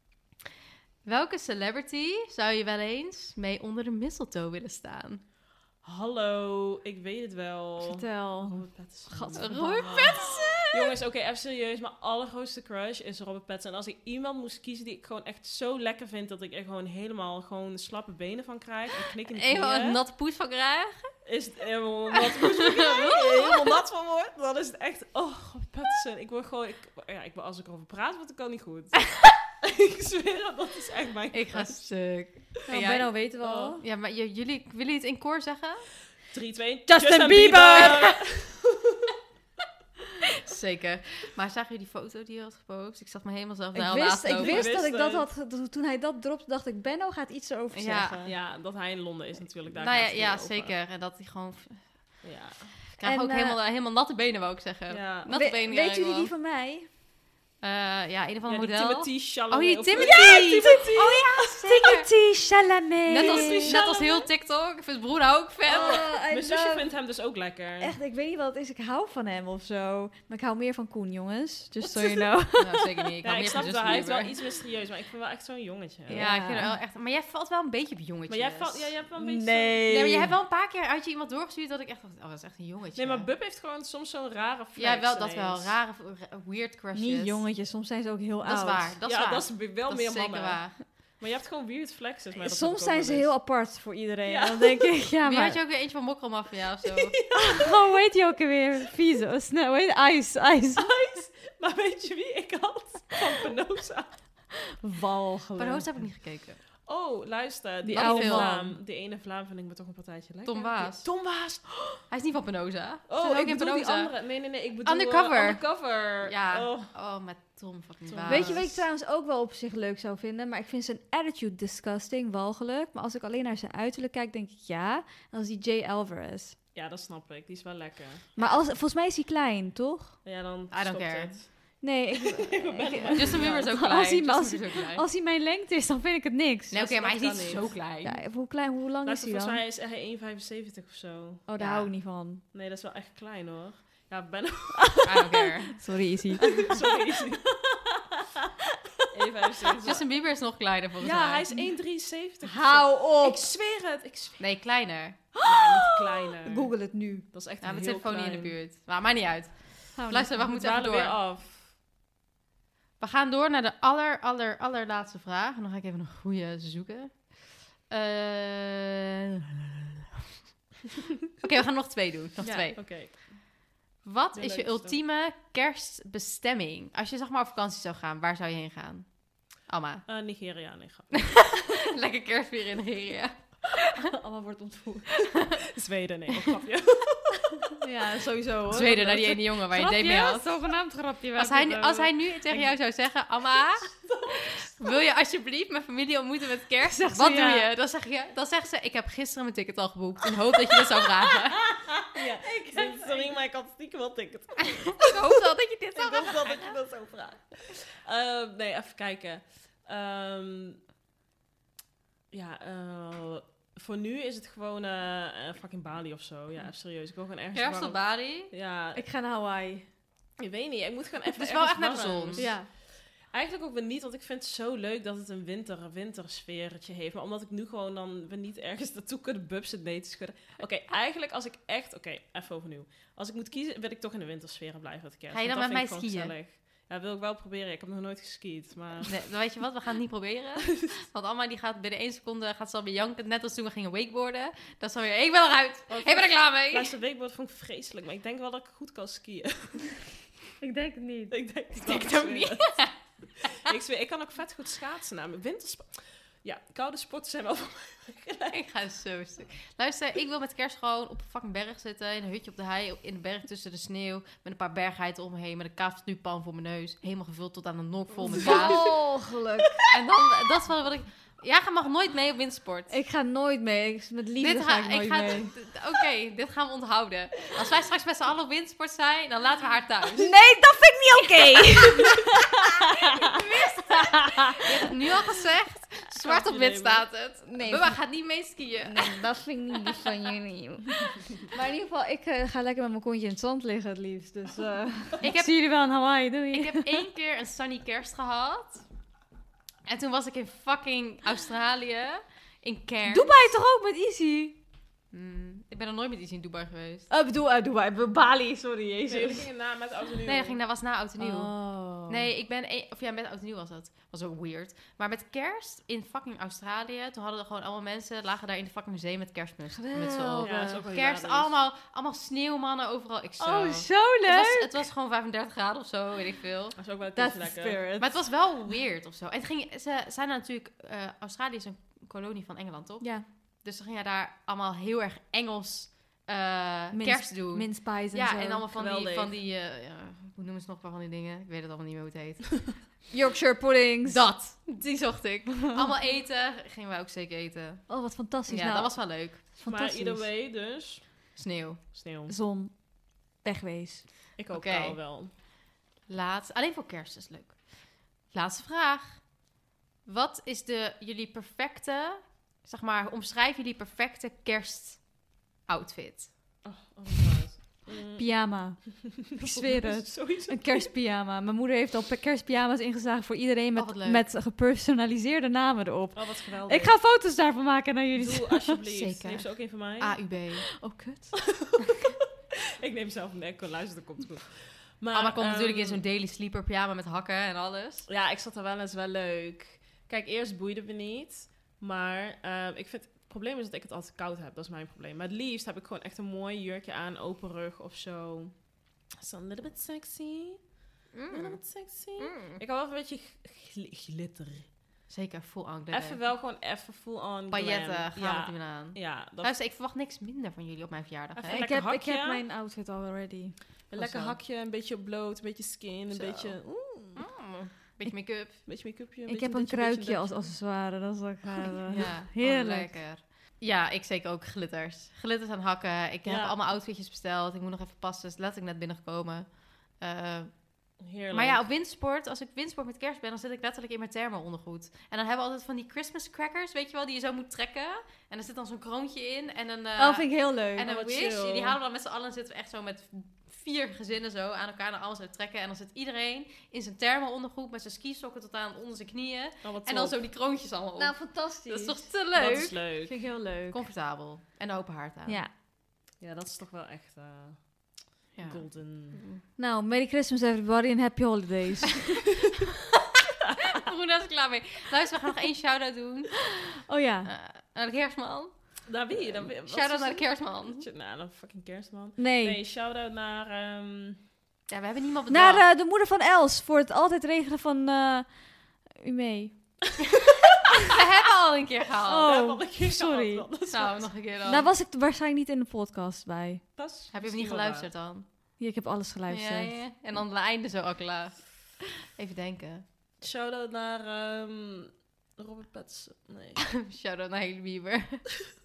Welke celebrity zou je wel eens mee onder de mistletoe willen staan? Hallo, ik weet het Oh. wel. Vertel. Robert Pattinson. Oh, Gadverdamme. Robert Pattinson! Jongens, oké, even serieus. Mijn allergrootste crush is Robert Pattinson. En als ik iemand moest kiezen die ik gewoon echt zo lekker vind... dat ik er gewoon helemaal gewoon slappe benen van krijg... en knik in de Eenmaal een knieën... natte poes van krijg. is het helemaal nat van helemaal nat van wordt, dan is het echt... Oh, Robert Pattinson. Ik word gewoon... Ik, ja, ik, ben- als ik erover praat, wordt het al niet goed. ik zweer het, dat is echt mijn Ik ga crush. stuk. Nou, Ja, Benno weten we oh. al. Ja, maar j- jullie, willen jullie het in koor zeggen? 3, 2, Justin, Justin Bieber! Zeker. Maar zag je die foto die je had gepost? Ik zat me helemaal zelf Ik naar wist, ik over. wist Ik dat wist ik het. dat had... ge- Toen hij dat dropte, dacht ik, Benno gaat iets erover Ja. zeggen. Ja, dat hij in Londen is natuurlijk. Daar Nou ja, gaat het ja, weer over. zeker. En dat hij gewoon... Ja. Ik krijg En, ook eh, helemaal, helemaal natte benen, wou ik zeggen. Ja. Natte We- benen. Weet krijg ik jullie wel. die van mij? Eh, ja, een of Ja, ander die model. Timothy Chalamet. Oh, die of- Timothy! Oh ja, Timothy Chalamet. Net als, Timothy net als heel Chalamet. TikTok. Ik vind Broen ook fan. Oh, I Mijn zusje love- vindt hem dus ook lekker. Echt, ik weet niet wat het is. Ik hou van hem of zo. Maar ik hou meer van Koen, jongens. Just so you know. Nou, zeker niet. Ik, ja, hou ik snap meer wel. van Justin Hij is wel Bieber. iets mysterieus, maar ik vind wel echt zo'n jongetje. Ja, Ja. ik vind hem wel echt... Maar jij valt wel een beetje op jongetjes. Maar jij, valt, ja, jij hebt wel een beetje... Nee, maar je hebt wel een paar keer uit je iemand doorgestuurd dat ik echt dacht, oh, dat is echt een jongetje. Nee, maar Bub heeft gewoon soms zo'n rare flex Ja, wel dat ineens. wel. Rare, v- weird crushes. Niet jongetjes, soms zijn ze ook heel Dat is oud. waar. Dat is ja, waar. dat is be- wel Dat is meer zeker mannen. waar. Maar je hebt gewoon weird flexes. Maar dat heb ik Soms ook zijn wel ze eens. heel apart voor iedereen. Ja. Dan denk ik, ja, Wie had je maar... ook weer eentje van Mokkelmafia of zo? Oh, weet je ook weer? Vieze. of Snel, weet nou- Ice, ice. Maar weet je wie ik had? Van Penosa. Walgelijk. Maar Roos heb ik niet gekeken. Oh, luister. Die Wat ene film? Vlaam. Die ene Vlaam vind ik me toch een partijtje lekker. Tom Waas. Tom Waas. Hij is niet van Penosa. Ze Oh, zijn ik in bedoel die Penosa. andere. Nee, nee, nee. Ik bedoel... eh, Undercover. undercover. Ja. Oh. Oh, met Tom fucking Tom. Waas. Weet je wat ik trouwens ook wel op zich leuk zou vinden? Maar ik vind zijn attitude disgusting, walgelijk. Maar als ik alleen naar zijn uiterlijk kijk, denk ik ja. En als die Jay Alvarez. ja, dat snap ik. Die is wel lekker. Maar als, volgens mij is hij klein, toch? Ja, dan don't stopt care. het. Nee, ik, ik- Justin Bieber is ook Als klein. hij- Justin als Bieber is ook klein. als hij mijn lengte is, dan vind ik het niks. Nee, oké, dat maar hij is kan niet niet. zo klein. Ja, hoe klein, hoe lang Luister, is hij volgens dan? mij is hij 1,75 of zo. Oh, daar Ja. hou ik niet van. Nee, dat is wel echt klein hoor. Ja, ben ook I don't care. Sorry, Izzy. sorry. 1,75. Justin Bieber is nog kleiner volgens mij. Ja, hij is 1,73. Hou Ik zweer het. Ik zweer Nee, kleiner. Ja, niet kleiner. Google het nu. Dat is echt Ja, heel mijn telefoon niet in klein. Oh, de buurt. Maar maakt niet uit. Hou Luister, we niet. moeten dwalen even weer door. af. We gaan door naar de aller, aller, allerlaatste vraag. En dan ga ik even een goede zoeken. Eh, Oké, we gaan nog twee doen. Nog Ja, twee. Oké. Wat de is je leukste. ultieme kerstbestemming? Als je zeg maar op vakantie zou gaan, waar zou je heen gaan? Alma. Eh, Nigeria, nee, grap. Lekker kerstvier in Nigeria. Allemaal wordt ontvoerd. Zweden, nee, een grapje. ja, sowieso hoor. Zweden, naar die ene jongen waar je het Grapje? date mee had. Zogenaamd grapje. Als hij, nu- als hij nu tegen jou zou zeggen, Amma, wil je alsjeblieft mijn familie ontmoeten met kerst? Zegt ze Wat doe ja. je? Dan, zeg je? dan zegt ze, ik heb gisteren mijn ticket al geboekt. In hoop dat je dat zou vragen. ja. ik zeg, sorry, maar ik had stiekem wel ticket. Ik ik hoop wel dat je dit zou dacht wel dat je dat zo vraagt. Ehm, nee, even kijken. Ehm, ja, eh, voor nu is het gewoon eh, eh, fucking Bali of zo. Ja, even serieus. Ik wil gewoon ergens Kerst Hm. warm. op Bali. Ja, ik, Ik ga naar Hawaii. weet niet. Ik moet gewoon even Het is wel echt ergens naar de warm. zon. Ja. Eigenlijk ook weer niet, want ik vind het zo leuk dat het een winter, wintersfeertje heeft. Maar omdat ik nu gewoon dan we niet ergens naartoe kunnen bubsen mee te schudden. Oké, eigenlijk als ik echt, oké, even overnieuw. Als ik moet kiezen, wil ik toch in de wintersfeer blijven met kerst. Ga je want dan dat met vind mij ik gewoon skiën? gezellig. Ja, wil ik wel proberen. Ik heb nog nooit geskiet, maar... Nee, dan weet je wat, we gaan het niet proberen. Want Amma die gaat binnen één seconde, gaat ze alweer janken. Net als toen we gingen wakeboarden. Dan zal je, ik ben eruit. Oh, Ik ben er klaar mee. Laatste weekboard vond ik vreselijk, maar ik denk wel dat ik goed kan skiën. Ik denk het niet. ik denk, ik denk het ook niet. ik, zweer, ik kan ook vet goed schaatsen namelijk. Wintersport... Ja, koude sporten zijn wel voor mij gelijk. Ik ga zo stuk. Luister, ik wil met kerst gewoon op een fucking berg zitten. In een hutje op de hei, in de berg tussen de sneeuw. Met een paar bergheiden om me heen. Met een kaasnupan voor mijn neus. Helemaal gevuld tot aan de nok vol met kaas. Walgelijk. En dan, dat is wel wat ik... Jij mag nooit mee op wintersport. Ik ga nooit mee. Ik, met liefde ga, ik nooit mee. d- Oké, dit gaan we onthouden. Als wij straks met z'n allen op wintersport zijn, dan laten we haar thuis. Nee, dat vind ik niet oké. Je hebt het nu al gezegd. Zwart op wit staat het. Nee. Bubba gaat niet mee skiën. Nee, dat vind ik niet lief van jullie. Maar in ieder geval, ik eh, ga lekker met mijn kontje in het zand liggen het liefst. Dus eh, Ik heb zie jullie wel in Hawaii, doei. Ik heb één keer een sunny kerst gehad. En toen was ik in fucking Australië. In kerst. Dubai toch ook met Easy? Hmm, ik ben nog nooit met iets in Dubai geweest. Uh, bedoel, uit Dubai, Bali, sorry, jezus. Nee, we gingen na met oud en nieuw. Nee, dat, ging, dat was na Oud en Nieuw. Oh. Nee, ik ben... een- of ja, met Oud en Nieuw was dat. Was ook weird. Maar met kerst in fucking Australië... Toen hadden er gewoon allemaal mensen... Lagen daar in het fucking museum met kerstmis. Met z'n allen. Geweldig. Ja, dat is ook wel Kerst, hilarisch. allemaal, allemaal sneeuwmannen overal. Ik zo. Oh, het, zo was, leuk. het was gewoon 35 graden of zo, weet ik veel. Dat is ook wel een That's keertje the lekker. spirit. Maar het was wel weird of zo. En het ging, ze zijn er natuurlijk... eh, Australië is een kolonie van Engeland, toch? ja, Dus dan ging hij daar allemaal heel erg Engels eh, Mince- kerst doen. mince pies en ja, zo. en allemaal van die, Geweldig. van die eh, ja, hoe noemen ze nog wel van die dingen? Ik weet het allemaal niet meer hoe het heet. Yorkshire puddings. Dat, die zocht ik. Allemaal eten, gingen wij ook zeker eten. Oh, wat fantastisch. Ja, nou, dat was wel leuk. Maar fantastisch. either way, dus... Sneeuw. Sneeuw. Zon, wegwees. Ik ook Oké. al wel. Laatste, alleen voor kerst is leuk. Laatste vraag. Wat is de, jullie perfecte, zeg maar, omschrijf jullie perfecte kerstoutfit? Oh, oh my god. Hm. Mm. Pyjama. Ik zweer het. Sowieso. Een kerstpyjama. Mijn moeder heeft al pe- kerstpyjama's ingezaagd voor iedereen Oh, met, wat leuk. met gepersonaliseerde namen erop. Oh, wat geweldig. Ik ga foto's daarvan maken naar jullie. Doe alsjeblieft. Zeker. Ah, Neem ze ook een van mij. AUB. Oh, kut. Ik neem zelf een echo. Luister, dat komt goed. Maar, Amma Ah, komt ehm, natuurlijk in zo'n daily sleeper pyjama met hakken en alles. Ja, ik zat er wel eens wel leuk. Kijk, eerst boeide me niet. Maar ehm, ik vind... Het probleem is dat ik het altijd koud heb. Dat is mijn probleem. Maar het liefst heb ik gewoon echt een mooi jurkje aan. Open rug of zo. Is een little bit sexy. A Mm. little bit sexy. Ik hou wel van een beetje gl- glitter. Zeker, full on glitter. Even wel gewoon even full on glam. Pailletten gaan we het ja. doen aan. Ja, dat Luister, ik verwacht niks minder van jullie op mijn verjaardag. Even hè? Ik lekker heb, ik heb hakje. mijn outfit already. een lekker Zo. hakje, een beetje bloot, een beetje skin, een Zo. beetje... Oeh, een Mm, beetje make-up. beetje make-upje. een ik beetje heb een ditje, beetje kruikje als datje. accessoire. Dat is ook gaaf. Ja, Heerlijk. oh, lekker. Ja, ik zeker ook glitters. Glitters aan hakken. Ik Ja. heb allemaal outfitjes besteld. Ik moet nog even passen. Dus laat ik net binnengekomen. Eh, Heerlijk. maar ja, op windsport, als ik windsport met kerst ben, dan zit ik letterlijk in mijn thermo ondergoed. En dan hebben we altijd van die Christmas crackers, weet je wel, die je zo moet trekken. En er zit dan zo'n kroontje in en een, eh, Oh, vind ik heel leuk. en oh, een wat wish. chill. Die halen we dan met z'n allen en zitten we echt zo met vier gezinnen zo aan elkaar naar alles uit trekken. En dan zit iedereen in zijn thermo ondergoed met zijn skisokken tot aan onder zijn knieën. Oh, wat En dan top. zo die kroontjes allemaal op. Nou, fantastisch. dat is toch te Dat leuk? is leuk. vind ik heel leuk. Comfortabel. En een open haard aan. Ja. Ja, dat is toch wel echt eh, Ja. golden. Nou, Merry Christmas everybody en Happy Holidays. Goed, daar is ik klaar mee. Luister, we gaan nog één shout-out doen. oh ja. Eh, naar de kerstman. Naar Nou, wie? Dan, Shout-out naar de kerstman. kerstman. Naar een Nou, fucking kerstman. Nee. Nee, shout-out naar... ehm, Ja, we hebben niemand Naar bedacht. eh, de moeder van Els voor het altijd regelen van eh u mee. We hebben al een keer gehaald. Oh, daar had ik geen sorry. gehad, dat is nou, wat. nog een keer dan. Daar was ik waarschijnlijk niet in de podcast bij. Dat is Heb je hem misschien niet wel geluisterd dan? Ja, ik heb alles geluisterd. Ja, ja. En dan het einde zo al klaar. Even denken. waar. Shout-out naar ehm, Robert Pattinson. Nee. Shout-out naar Haley Bieber.